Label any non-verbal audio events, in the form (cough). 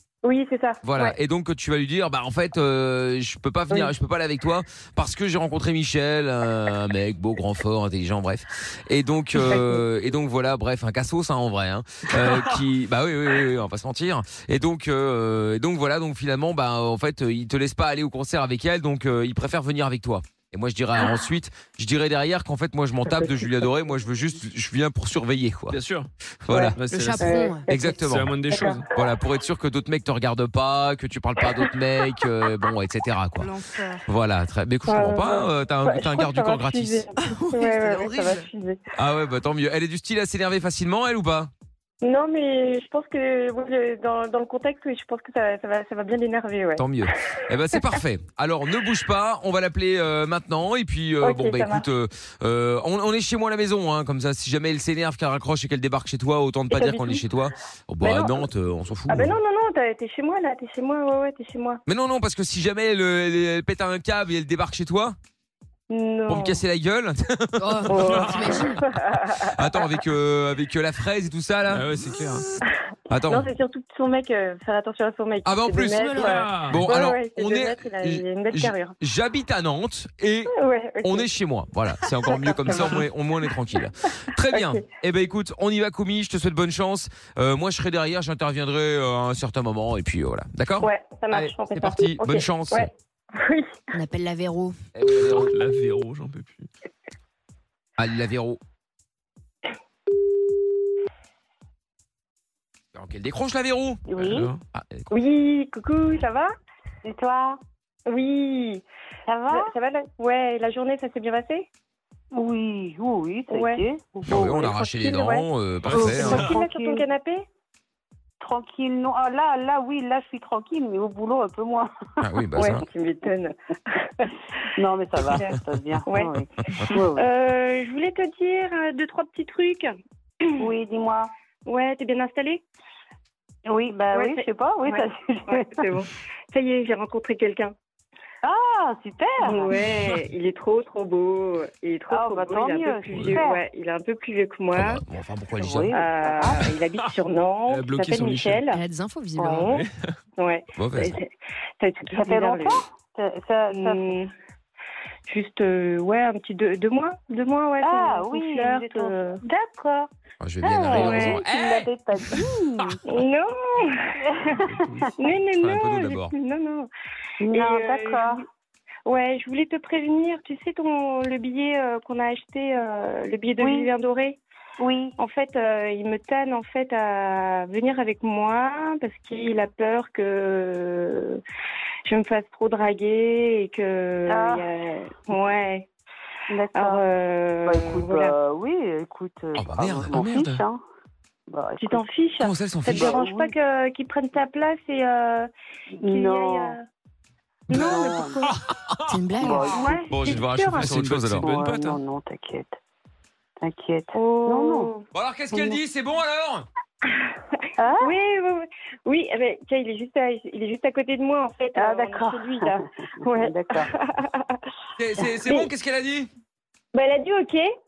Oui, c'est ça. Voilà. Ouais. Et donc tu vas lui dire bah en fait euh, je peux pas venir, Oui. je peux pas aller avec toi parce que j'ai rencontré Michel, un mec beau, grand, fort, intelligent, bref. Et donc euh, et donc voilà, bref un cassos hein, en vrai, hein, euh, qui bah oui, oui oui oui, on va pas se mentir. Et donc euh, et donc voilà donc finalement bah en fait euh, il te laisse pas aller au concert avec elle, donc euh, il préfère venir avec toi. Et moi je dirais ensuite, je dirais derrière qu'en fait moi je m'en tape de Julien Doré, moi je veux juste, je viens pour surveiller quoi. Bien sûr. Voilà, Ouais, bah, c'est Le la- chaperon. Euh, ouais. d'accord. exactement. c'est la moindre des D'accord. choses. Voilà, pour être sûr que d'autres mecs te regardent pas, que tu parles pas à d'autres mecs, euh, bon, etc. Quoi. L'enfer. Voilà, très... mais écoute, je comprends pas, euh, t'as un, Ouais, je t'as un crois garde que du ça corps va gratis. fuser. (laughs) Ouais, Ah c'était ouais, ouais, ça horrible. va fuser. Ah ouais, bah tant mieux. Elle est du style à s'énerver facilement, elle ou pas Non, mais je pense que oui, le- dans, dans le contexte, oui, je pense que ça, ça, va, ça va bien l'énerver. Ouais. Tant mieux. Eh ben (laughs) c'est parfait. Alors ne bouge pas, on va l'appeler euh, maintenant et puis euh, Ok, bon bah ça écoute, euh, euh, on, on est chez moi à la maison, hein, comme ça. Si jamais elle s'énerve, qu'elle raccroche et qu'elle débarque chez toi, autant ne pas Et dire t'habites qu'on est où chez toi. Oh, bah Mais à non. Nantes, euh, on s'en fout. Ah ben non, non, non, t'as- t'es chez moi là, t'es chez moi, ouais, ouais, t'es chez moi. Mais non, non, parce que si jamais elle, euh, elle- elle pète un câble et elle débarque chez toi Non. pour me casser la gueule, Oh, (laughs) Oh. t'imagines attends avec euh, avec euh, la fraise et tout ça là. Ah ouais, c'est clair. Attends. Non, c'est surtout son mec, euh, faire attention à son mec. Ah bah, en C'est plus. deux mètres, ouais. Bon, Ouais, alors, ouais, c'est on deux est- mètres, il a, il a une belle je- carrure. J'habite à Nantes et Ouais, ok. on est chez moi. Voilà, c'est encore mieux comme ça, au moins, au moins, on est tranquille. Très bien. Ok. Eh ben écoute, on y va, Koumi, je te souhaite bonne chance. Euh, moi, je serai derrière, j'interviendrai euh, à un certain moment et puis euh, voilà. D'accord Ouais, ça marche. Allez, on fait c'est ça. parti, Ok. bonne chance. Ouais. (laughs) Oui. On appelle la Véro. Eh oui, allez, La Véro, j'en peux plus. Allez, la Véro. Alors qu'elle décroche la Véro Oui. Alors Ah, elle décroche. Oui, coucou, ça va Et toi, Oui. ça va Ça va la... Ouais, la journée, ça s'est bien passé Oui, oui, oui, ça Ouais. a été. Ah ouais, on elle a est arraché les dents, tranquille, euh, parfait. T'es c'est hein. tranquille ça. là sur ton Tranquille. canapé Tranquille, non. Ah, là, là, oui, là, je suis tranquille, mais au boulot, un (laughs) peu moins. Ah oui, bah Ouais, ça. tu m'étonnes. Non, mais ça va, ça se passe bien. Ouais. Ah oui. Ouais, ouais. Euh, je voulais te dire euh, deux, trois petits trucs. Oui, dis-moi. Ouais, t'es bien installé Oui, bah Ouais, oui, c'est- je sais pas, oui, Ouais. (laughs) ça- Ouais, c'est bon. (laughs) Ça y est, j'ai rencontré quelqu'un. Ah, super Ouais, il est trop, trop beau. Il est trop, Ah, trop bah, beau. tant il est un peu mieux, plus super. vieux. Ouais, il est un peu plus vieux que moi. Ah bah, bon, enfin, pourquoi elle dit ça Oui. Euh, il habite sur Nantes. Elle a Il bloqué s'appelle son Michel. Michel. Elle a des infos, visiblement. Ouais. ouais. Mauvaise. C'est- c'est- c'est Ça fait bizarre, longtemps Ça- ça- ça- Hmm, Juste, euh, ouais, un petit deux, deux mois, deux mois, ouais. Ah, qu'on- qu'on oui, flirte, vous êtes en- (laughs) euh. D'accord. Ah, je vais bien arriver en ouais. disant, Tu Eh, l'avais (laughs) pas dit. Non, (laughs) non, non, Enfin, un peu nous, non, d'abord. je- non, non. Et, Non, euh, d'accord. Ouais, je voulais te prévenir. Tu sais ton le billet euh, qu'on a acheté, euh, le billet de Oui. Julien Doré. Oui. En fait, euh, il me tanne en fait à venir avec moi parce qu'il a peur que je me fasse trop draguer et que Ah. il euh, y a- ouais. Alors, D'accord. euh, Bah écoute, voilà. bah, oui, écoute. euh, Ah, bah, enfin, merde. je m'en Ah, merde. fiche, hein. Bah, tu écoute, t'en fiches. hein. Comment ça, elle s'en Ça te fiche Bah, dérange pas oui. que- qu'ils prennent ta place et euh, qu'il y aille, Non. euh, Non, Ah, mais pourquoi C'est une blague. Bah, écoute, Ouais, Bon, je vais c'est devoir sûr. hein. réchauffer. Ah, C'est c'est autre une chose, bonne, c'est alors. une bonne Ouais, pote. Non, hein. non, t'inquiète. T'inquiète. Oh. Non, non. Bon, alors, qu'est-ce qu'elle dit C'est bon alors Oui, oui, oui. Oui, eh ben, tiens, il est juste à, il est juste à côté de moi en fait. Ah, Euh, on est d'accord. chez lui là. (laughs) Ouais. D'accord. C'est- C'est c'est bon, qu'est-ce qu'elle a dit Bah, elle a dit OK.